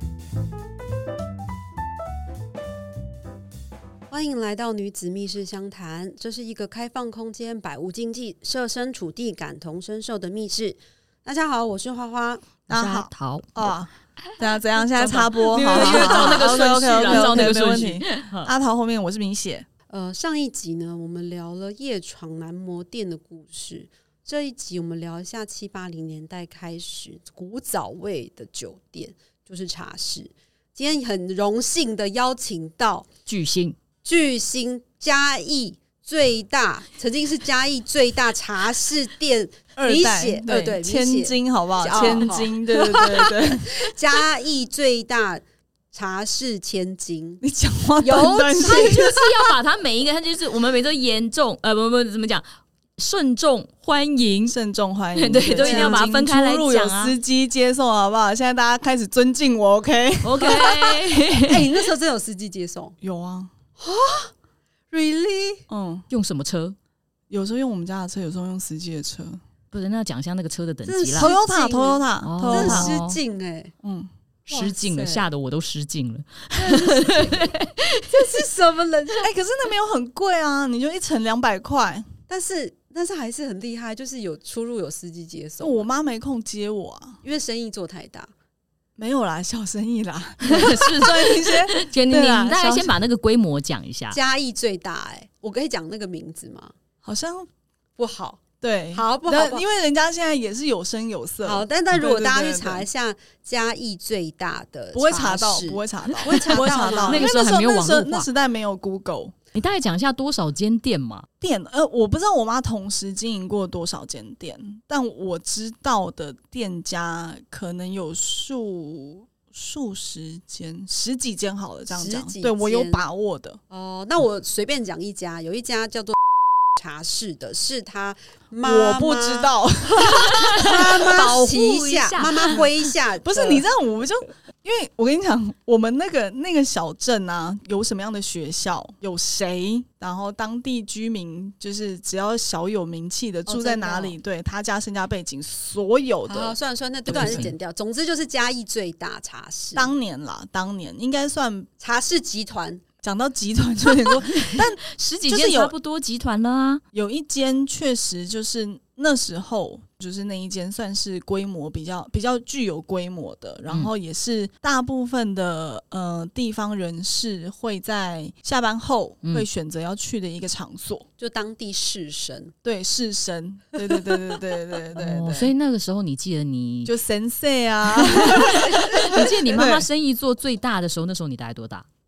欢迎来到女子密室相谈，这是一个开放空间、百无禁忌、设身处地、感同身受的密室。大家好，我是花花。大我家是阿好桃， 啊，怎样怎样？现在插 播，你好们好你们照那个好顺序啊 OK，OK，OK，照那个没问顺序题。 阿桃后面我是明写，呃，上一集呢，我们聊了夜闯男模店的故事。这一集我们聊一下七八零年代开始古早味的酒店，就是茶室。今天很荣幸的邀请到巨星 巨星嘉义最大，曾经是嘉义最大茶室店二明代写呃对明千写金好不好？哦千金，对对对对对，嘉义最大茶室千 金，你讲话有短短他就些是要把他每一个，他就是我们每周严重呃不不怎么讲慎重欢迎，慎重欢迎，对都一定要把它分开来千金出入有讲啊司机接送好不好？现在大家开始尊敬我，OK？ OK，哎、你那时候真的有司机接送有啊， ？Really？嗯，用什么车？有时候用我们家的车，有时候用司机的车不是，那要讲一下那个车的等这级是啦什。么哦真的 Toyota，Toyota，失敬哎、嗯，失敬了，哇塞吓得我都失敬了。 这是什么人？哎，可是那没有很贵啊，你就一层两百块，但是但是还是很厉害，就是有出入有司机接送，我妈没空接我啊，因为生意做太大。没有啦，小生意啦， 是，赚一些姐你你对啦大概小先把那个规模讲一下。嘉义最大哎、我可以讲那个名字吗？好像不好，对，好不好？哎那不好因为人家现在也是有声有色，好，但但如果对对大家对去查一下嘉义最大的，不会查到，不会查到，不会查不会到查吗到，那个因为时候还没有网那时候络化那时代没有 Google 你大概讲一下多少间店嘛？店，呃，我不知道我妈同时经营过多少间店，但我知道的店家可能有数数十间、十几间好了，这样十讲几，对我有间把握的。哦，那我随便讲一家，有一家叫做茶室的，是他妈妈我不知道，妈保护妈旗一下，下妈妈麾下的， 不是你这样，我们就因为我跟你讲，我们那个那个小镇啊，有什么样的学校，有谁，然后当地居民就是只要小有名气的住在真的哦哪里，对他家身家背景，所有好好的算了算了，那这段还是剪掉。总之就是嘉义最大茶室，当年啦，当年应该算茶室集团讲到集团就有点多，十几就是间有差不多集团了啊。 有一间确实就是那时候，就是那一间算是规模比较比较具有规模的，然嗯后也是大部分的呃地方人士会在下班后嗯会选择要去的一个场所。就当地士绅，对，是神，对对对对对对对哦，对，所以那个时候你记得你，就神社啊，你记得你妈妈对生意做最大的时候，那时候你大概多大？